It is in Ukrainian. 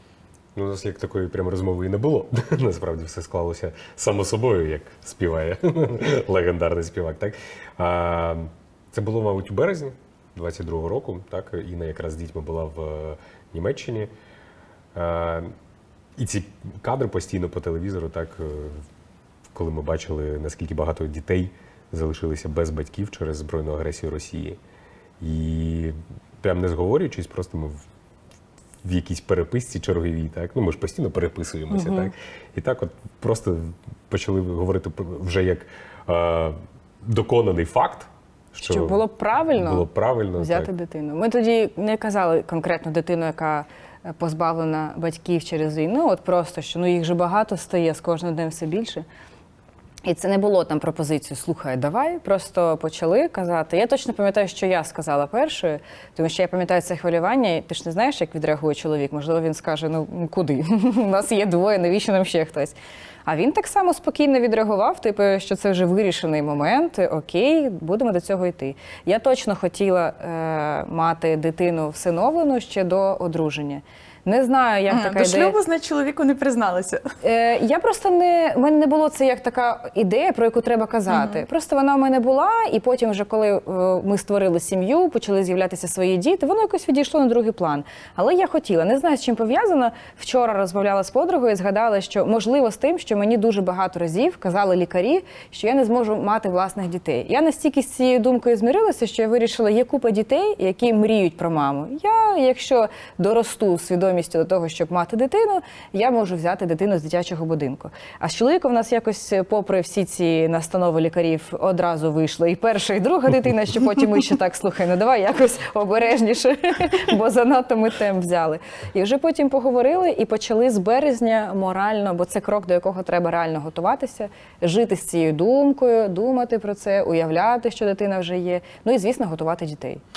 Ну, у нас як такої прямо розмови і не було. Насправді все склалося само собою, як співає легендарний співак. Так? А, це було, мабуть, у березні 22-го року. Так? Інна якраз з дітьми була в е, Німеччині. А, і ці кадри постійно по телевізору, так, е, коли ми бачили, наскільки багато дітей залишилися без батьків через збройну агресію Росії. І прям не зговорюючись, просто ми в в якійсь переписці черговій, так ну ми ж постійно переписуємося, так і так, от просто почали говорити вже як е, доконаний факт, що, Що було б правильно було правильно взяти так. дитину. Ми тоді не казали конкретно дитину, яка е, позбавлена батьків через війну. От просто що ну їх же багато стає з кожним днем все більше. І це не було там пропозицію слухай, давай. Просто почали казати. Я точно пам'ятаю, що я сказала першою, тому що я пам'ятаю це хвилювання. Ти ж не знаєш, як відреагує чоловік. Можливо, він скаже: ну ну, куди? У нас є двоє, навіщо нам ще хтось? А він так само спокійно відреагував, типу, що це вже вирішений момент. Окей, будемо до цього йти. Я точно хотіла е, мати дитину всиновлену ще до одруження. Не знаю, як така до ідея. шлюбу, значить, чоловіку не призналися. Е, я просто не в мене не було це як така ідея, про яку треба казати. Просто вона в мене була, і потім, вже коли е, ми створили сім'ю, почали з'являтися свої діти, воно якось відійшло на другий план. Але я хотіла, не знаю, з чим пов'язано. Вчора розмовляла з подругою, і згадала, що можливо з тим, що мені дуже багато разів казали лікарі, що я не зможу мати власних дітей. Я настільки з цією думкою змирилася, що я вирішила, є купа дітей, які мріють про маму. Я, якщо доросту з свідомістю до того, щоб мати дитину, я можу взяти дитину з дитячого будинку. А з чоловіком в нас якось, попри всі ці настанови лікарів, одразу вийшло і перша, і друга дитина, що потім ми ще так слухай, ну давай якось обережніше, бо занадто ми темп взяли. І вже потім поговорили і почали з березня морально, бо це крок, до якого треба реально готуватися, жити з цією думкою, думати про це, уявляти, що дитина вже є. Ну і звісно, готувати дітей.